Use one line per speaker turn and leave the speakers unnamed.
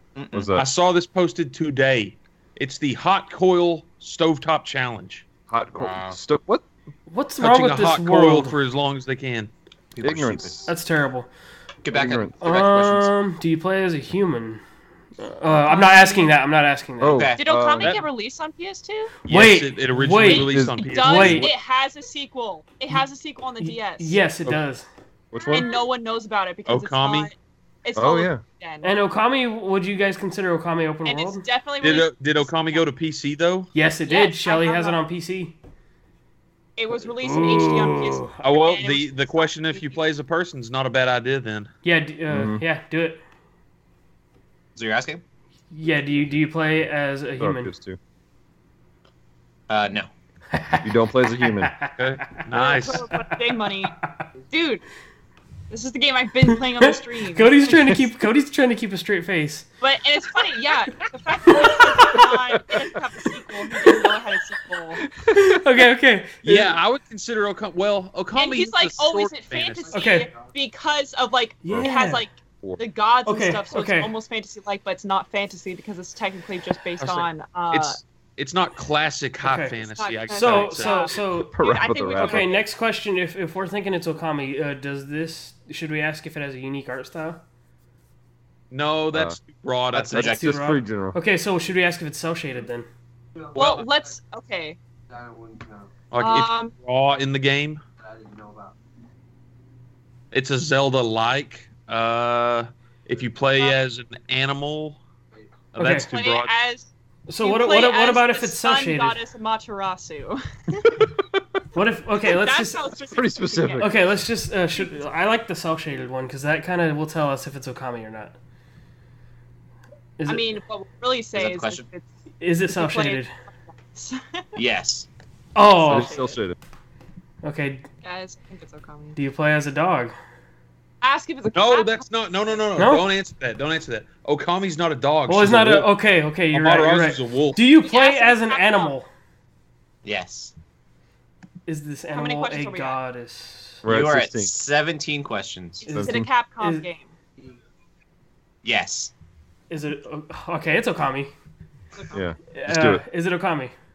Mm-mm.
Was
I
that
saw this posted today. It's the hot coil stovetop challenge.
hot? Cold,
Wow.
stu- what?
What's wrong
Touching
with
a
this
hot coil
world?
for as long as they can.
People are
Ignorance.
That's terrible.
stupid. Get back.
Ignorance.
Ignorance. Get back to questions.
Um, do you play as a human? Uh, I'm not asking that. I'm not asking that.
Oh,
Okay.
Did Okami
um,
that-
get released on PS2?
yes,
Wait,
it, it originally
wait.
released on
It
PS.
does.
Wait.
It has a sequel. It has a sequel on the
Y-
DS.
Yes, it
Okay.
does.
which
And
one?
no one knows about it because
Okami?
it's It's
Oh
all
yeah.
Again.
And Okami, would you guys consider Okami open
And it's
world?
definitely
Did
released,
uh, did Okami go to PC though?
Yes, it
Yeah,
did. Shelly
I have
has it
that.
on PC.
it was released in HD on PS4.
Ooh.
Oh well,
And it
the
was-
the question if you play as a person is not a bad idea then.
Yeah, d- uh,
Mhm.
yeah, do it.
So you're asking?
Yeah, do you do you play as a
Oh,
human?
PS2.
Uh, no.
You don't play as a human.
Okay, nice.
Big money, dude. This is the game I've been playing on the stream.
Cody's trying to keep Cody's trying to keep a straight face.
But and it's funny, yeah. The fact that it doesn't have a sequel, he didn't know it had a sequel.
Okay, okay.
Yeah, I would consider Okami. Well, Okami.
and he's
is
like
a
always
sort
at
of
fantasy
Okay.
because of like it
Yeah.
has like the gods
Okay,
and stuff, so
okay.
it's almost fantasy like, but it's not fantasy because it's technically just based
I see.
on. Uh,
It's it's not classic high
Okay.
fantasy. I
It's
guess I
So
would say.
so so
dude, I
Parappa
think
the
we
Rapper.
okay. Next question: If if we're thinking it's Okami, uh, does this should we ask if it has a unique art style?
no, that's too broad.
that's
I
That's,
think.
that's
Rejected.
pretty general.
Okay, so should we ask if it's cell shaded then?
well,
well,
let's okay.
I wouldn't know.
like it's
um,
raw in the game.
That I didn't know about.
It's a Zelda like. Uh, if you play
Uh,
as an animal, uh,
Okay.
that's too
play
broad.
as
So
you
what
play
what what
as
about
the
if it's cell
sun
shaded?
Goddess Materasu.
What if okay? Let's
that
just
sounds specific.
Pretty specific.
okay. Let's just uh, should I like the cell shaded one because that kind of will tell us if it's Okami or not. Is
I
it-
mean, what we really
that
say
the
is,
question?
if
is it
you
cell
play-
shaded?
it's
Yes.
But
Oh,
it's still shaded.
okay.
guys. I think it's Okami.
Do you play as a dog?
Ask if it's a
No, that's not. No, no, no, no.
No?
Don't answer that. Don't answer that. Okami's not a dog.
Well,
she's
it's not a
wolf.
okay. Okay, you're right. You're
Amaterasu's
right.
a wolf.
Do you
You
play
asked
as
me
an
how-
animal?
Yes.
Is this
many
animal a
questions are we at?
goddess?
We're
you are
at
at
16.
17 questions.
Is
Is it a
Something.
Capcom
Is-
game?
Yes.
Is it oh, okay? It's Okami.
Yeah.
Is
do it.
Is it Okami?